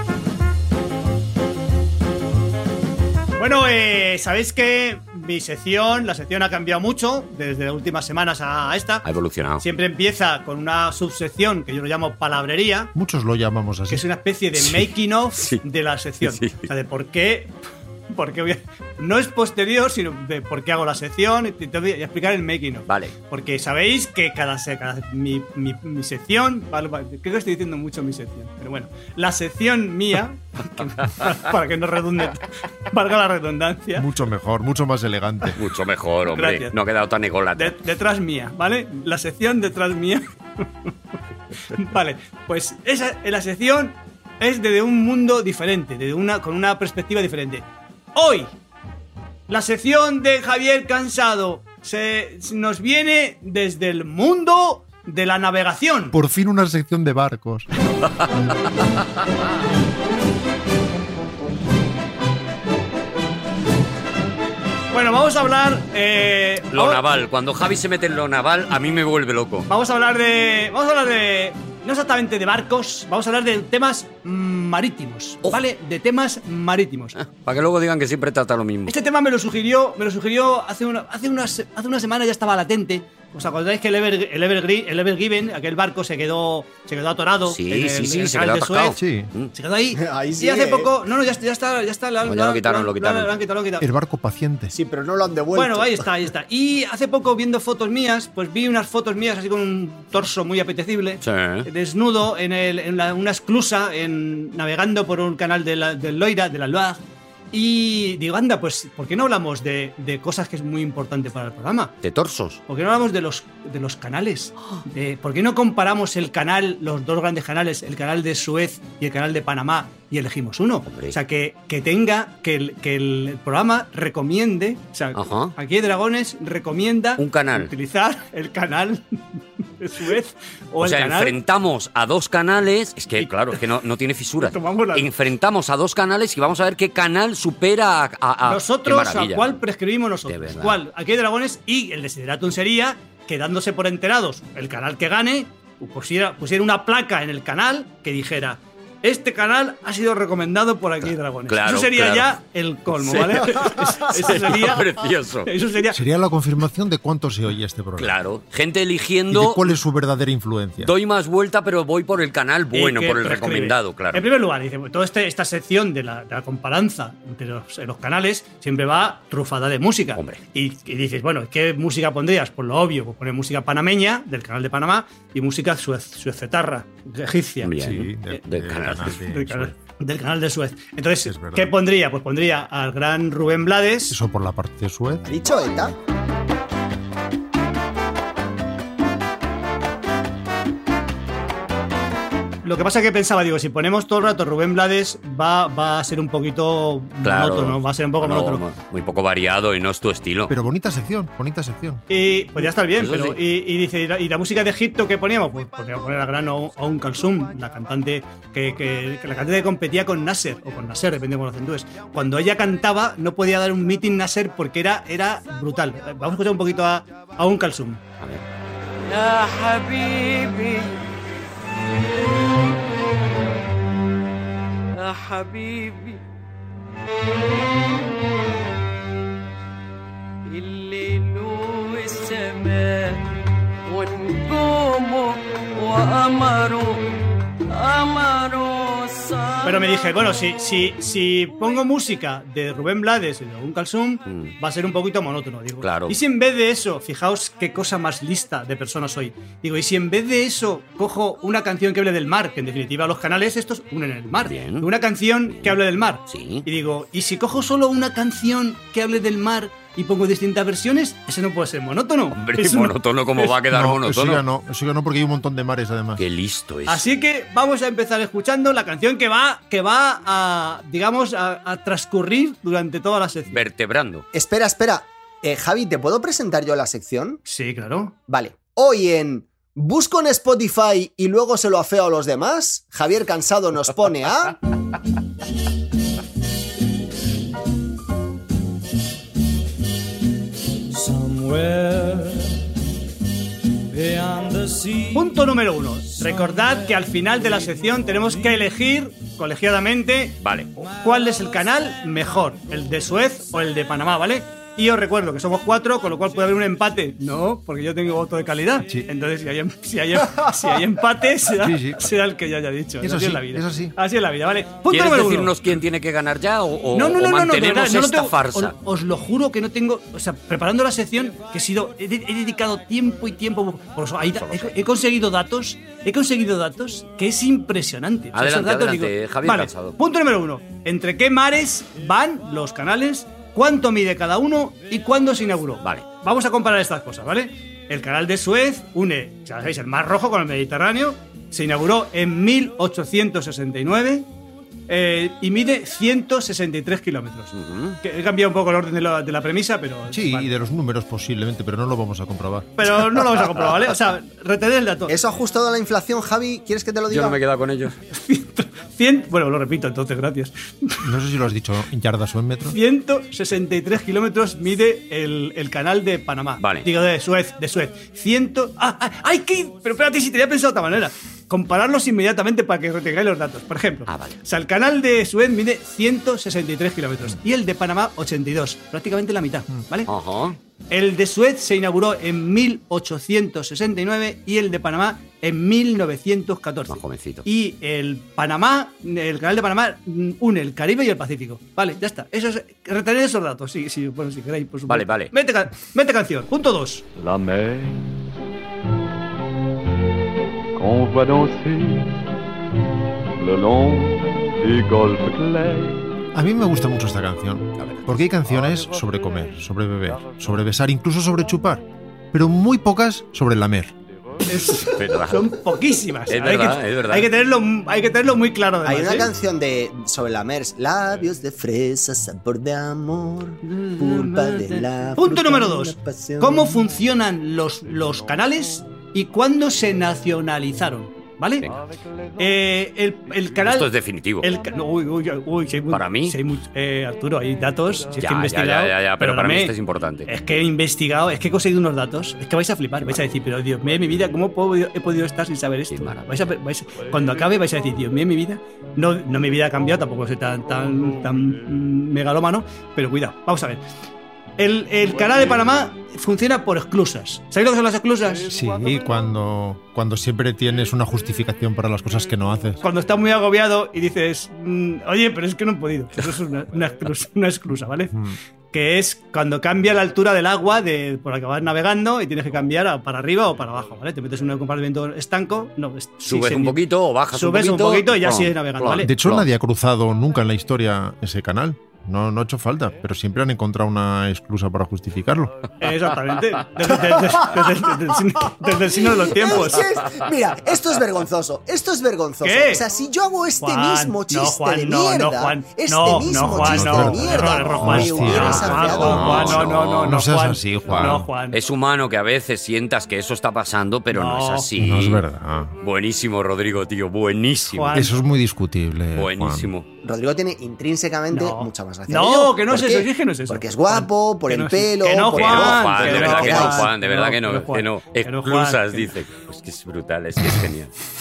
Bueno, eh, sabéis que mi sección, la sección ha cambiado mucho desde las últimas semanas a esta. Ha evolucionado. Siempre empieza con una subsección que yo lo llamo palabrería, Muchos lo llamamos así. que es una especie de making of sí, de la sección. sí. O sea, de por qué. por qué voy a- no es posterior, sino de por qué hago la sección. y te- te voy a explicar el making of. Vale. Porque sabéis que cada, se- cada- mi, mi- mi sección, vale, vale, creo que estoy diciendo mucho mi sección, pero bueno, la sección mía, que- para que no redunde, valga la redundancia, Mucho mejor, mucho más elegante. Mucho mejor, hombre. Gracias. No ha quedado tan ególatra. de- detrás mía, ¿vale? La sección detrás mía. vale, pues esa la sección es desde un mundo diferente, desde una, con una perspectiva diferente. Hoy, la sección de Javier Cansado se, nos viene desde el mundo de la navegación. Por fin una sección de barcos. Bueno, vamos a hablar. eh, Lo vamos, naval. Cuando Javi se mete en lo naval, a mí me vuelve loco. vamos a hablar de. Vamos a hablar de. No exactamente de barcos, vamos a hablar de temas marítimos. ¿Vale? De temas marítimos. Para que luego digan que siempre trata lo mismo. Este tema me lo sugirió, me lo sugirió hace una, hace unas, hace una semana ya estaba latente. ¿Os acordáis que el, Ever, el, Evergreen- el Evergiven, aquel barco se quedó, se quedó atorado? en Sí, el- sí, en sí, el se canal quedó de Suez? atascado. Sí. Se quedó ahí. Ahí y sigue, hace ¿eh? poco. No, no, ya, está- ya está, ya está. la- No, ya la- lo quitaron, la- lo quitaron. la- la han quitado, lo han quitado. El barco paciente. Sí, pero no lo han devuelto. Bueno, ahí está, ahí está. Y hace poco, viendo fotos mías, pues vi unas fotos mías así con un torso muy apetecible, Mm. Sí. desnudo, en, el- en la- una esclusa, en, navegando por un canal de la- del Loira, de la Loire. Y digo, anda, pues, ¿por qué no hablamos de, de cosas que es muy importante para el programa? De torsos. ¿Por qué no hablamos de los, de los canales? De- ¿Por qué no comparamos el canal, los dos grandes canales, el canal de Suez y el canal de Panamá, y elegimos uno? Hombre. O sea, que, que tenga, que el, que el programa recomiende, o sea, Ajá. aquí Dragones recomienda Un canal. utilizar el canal de Suez o, O el sea, canal... enfrentamos a dos canales. Es que, claro, es que no, no tiene fisuras. Tomamos la- Enfrentamos a dos canales y vamos a ver qué canal supera a. a- a- Ah, qué nosotros, ¿a maravilla. cuál prescribimos De nosotros? verdad. ¿Cuál? Aquí hay dragones y el desideratum sería quedándose por enterados el canal que gane, pusiera, pusiera una placa en el canal que dijera Este canal ha sido recomendado por aquí, Dragones. claro, Eso sería claro. ya el colmo, ¿vale? Eso sería. precioso. Eso sería. Sería la confirmación de cuánto se oye este programa. Claro, gente Y de eligiendo, cuál es su verdadera influencia. doy más vuelta, pero voy por el canal bueno, que por el prescribe. recomendado, claro. En primer lugar, dice, pues, toda este- esta sección de la, de la comparanza entre los, en los canales siempre va trufada de música. Hombre. Y, y dices, bueno, ¿qué música pondrías? Pues lo obvio, pues poner música panameña del canal de Panamá y música suez, suecetarra, egipcia. Bien. Sí, De- de- del de- canal. de- Del canal, del canal de Suez. Entonces, Es verdad. ¿qué pondría? Pues pondría al gran Rubén Blades. Eso por la parte de Suez. ¿Ha dicho ETA? Lo que pasa que pensaba, digo, si ponemos todo el rato Rubén Blades, va, va a ser un poquito Claro. monótono, va a ser un poco No, monótono. Muy poco variado y no es tu estilo. Pero bonita sección, bonita sección. Y podría estar bien, Eso pero. Y, y dice, ¿y la, y la música de Egipto que poníamos? Pues podríamos poner a gran Aun Kalsum, la cantante que, que- que la cantante que competía con Nasser, o con Nasser, depende de cómo lo acentúes. Cuando ella cantaba, no podía dar un meeting Nasser porque era, era brutal. Vamos a escuchar un poquito a Aun Kalsum. A ver. يا حبيبي يا حبيبي الليل والسماء ونجومه وقمره قمره صار Pero me dije, bueno, si, si, si pongo música de Rubén Blades y de Aun Kalsum, Mm. va a ser un poquito monótono, digo. Claro. Y si en vez de eso, fijaos qué cosa más lista de persona soy. Digo, y si en vez de eso cojo una canción que hable del mar, que en definitiva los canales estos unen el mar. Bien. Una canción que hable del mar. Sí. Y digo, y si cojo solo una canción que hable del mar y pongo distintas versiones, ese no puede ser monótono. Hombre, Es una- monótono como va a quedar No, eso monótono. ya no, eso ya no, porque hay un montón de mares además. Qué listo es. Así que vamos a empezar escuchando la canción que va, que va a, digamos, a, a transcurrir durante toda la sección. Vertebrando. Espera, espera. Eh, Javi, ¿te puedo presentar yo la sección? Sí, claro. Vale. Hoy en Busco en Spotify y luego se lo afeo a los demás, Javier Cansado nos pone a... Somewhere beyond the sea. Punto número uno. Recordad que al final de la sección tenemos que elegir colegiadamente Vale. cuál es el canal mejor, el de Suez o el de Panamá, ¿vale? Y os recuerdo que somos cuatro, con lo cual puede haber un empate. No, porque yo tengo voto de calidad. Sí. Entonces, si hay, em- si hay, em- si hay empate, será, Sí, sí. será el que yo haya dicho. Eso así sí, es la vida. eso sí. Así es la vida, ¿vale? Punto ¿Quieres número uno. decirnos quién tiene que ganar ya o, o- No, no, o no, no, no, de mantenemos verdad, no lo esta tengo- farsa? Os, os lo juro que no tengo. O sea, preparando la sección, que he sido. He, de- he dedicado tiempo y tiempo. por eso, ahí da- he, he conseguido datos. He conseguido datos que es impresionante. O sea, esos Adelante, datos, adelante, Javier vale, Cansado. Punto número uno. ¿Entre qué mares van los canales? ¿Cuánto mide cada uno? ¿Y cuándo se inauguró? Vale. Vamos a comparar estas cosas, ¿vale? El canal de Suez une, ya sabéis, el Mar Rojo con el Mediterráneo. Se inauguró en 1869 eh, y mide 163 kilómetros. Que He cambiado un poco el orden de la, de la premisa, pero. Sí, vale. y de los números posiblemente, pero no lo vamos a comprobar. Pero no lo vamos a comprobar, ¿vale? O sea, retened el dato. ¿Eso ajustado a la inflación, Javi? ¿Quieres que te lo diga? Yo no me he quedado con ellos. 100, bueno, lo repito entonces, gracias. No sé si lo has dicho en yardas o en metros. 163 kilómetros mide el, el canal de Panamá. Vale. Digo, de Suez, de Suez. 100. ¡Ah! ah, ¡Ay, qué! Pero espérate, si tenía pensado de otra manera. Compararlos inmediatamente para que retengáis los datos. Por ejemplo, Ah, vale. o sea, el canal de Suez mide 163 kilómetros y el de Panamá 82, prácticamente la mitad, Mm. ¿vale? Ajá. El de Suez se inauguró en 1869 y el de Panamá en 1914. Más jovencito. Y el Panamá, el canal de Panamá mm, une el Caribe y el Pacífico. Vale, ya está. Eso es, retened esos datos, sí, sí, bueno, si queréis, por supuesto. Vale, vale. Mete, ca- mete canción. Punto 2. la mer qu'on voit danser le long des golfes clairs. A mí me gusta mucho esta canción, A ver. porque hay canciones sobre comer, sobre beber, sobre besar, incluso sobre chupar, pero muy pocas sobre lamer. Verdad. Son poquísimas. Es hay verdad, que, es verdad. Hay que tenerlo, hay que tenerlo muy claro. Además, Hay una ¿eh? canción de sobre la MERS. Labios de fresa, sabor de amor, pulpa de la. Punto fruta, número la 2. pasión. ¿Cómo funcionan los, los canales y cuándo se nacionalizaron? ¿Vale? Venga. Eh, el, el canal. Esto es definitivo. el ca- no, uy, uy, uy, si hay mu- ¿Para mí? si hay mu- eh, Arturo, hay datos. Si ya, es que he ya, ya, investigado. ya, ya, pero para mí perdóname, Eh, esto es importante. Es que he investigado, es que he conseguido unos datos. Es que vais a flipar, vais a decir, pero Dios mío, mi vida, ¿cómo puedo- he podido estar sin saber esto? maravilla. Vais a- vais a- cuando acabe, vais a decir, Dios mío, mi vida. No, no mi vida ha cambiado, tampoco soy tan, tan, tan mm, megalómano, pero cuidado, vamos a ver. El, el canal de Panamá funciona por exclusas. ¿Sabéis lo que son las exclusas? Sí, cuando, cuando siempre tienes una justificación para las cosas que no haces. cuando estás muy agobiado y dices, mm, oye, pero es que no he podido. Eso es una, una, exclusa, una exclusa, ¿vale? Mm. Que es cuando cambia la altura del agua de, por la que vas navegando y tienes que cambiar a- para arriba o para abajo, ¿vale? Te metes en un compartimento estanco, no, es- sí, Subes se- un poquito o bajas subes un un poquito. poquito y ya plom, sigues navegando, plom. ¿vale? De hecho, Plom. nadie ha cruzado nunca en la historia ese canal. No, no ha hecho falta, pero siempre han encontrado una excusa para justificarlo. Exactamente. Desde, desde- desde- desde el signo- desde el signo de los tiempos. Es que es- mira, esto es vergonzoso. Esto es vergonzoso. ¿Qué? O sea, si yo hago este Juan, mismo no, chiste Juan, de no, no, mierda, Juan, este no, mismo no, Juan, chiste no, de mierda, error, Juan, me hostia, hubieras Juan, afeado. Juan, Juan, no, no, no, no no, seas Juan. así, Juan. No, Juan. Es humano que a veces sientas que eso está pasando, pero no, No. es así. No es verdad. Buenísimo, Rodrigo, tío. Buenísimo. Juan. Eso es muy discutible. Juan. Buenísimo. Rodrigo tiene intrínsecamente No. mucha más gracia. No, que yo. que no es ¿Por eso, qué? dije que no es eso. Porque es guapo, por Que el no es- pelo. que no, por- Que no, Juan, Juan, que de no, verdad que no, Juan, Juan, de que verdad no, que que no, no. Que no. Juan, que no, Juan, Exclusas, que no. dice. Es que es brutal, es que es genial.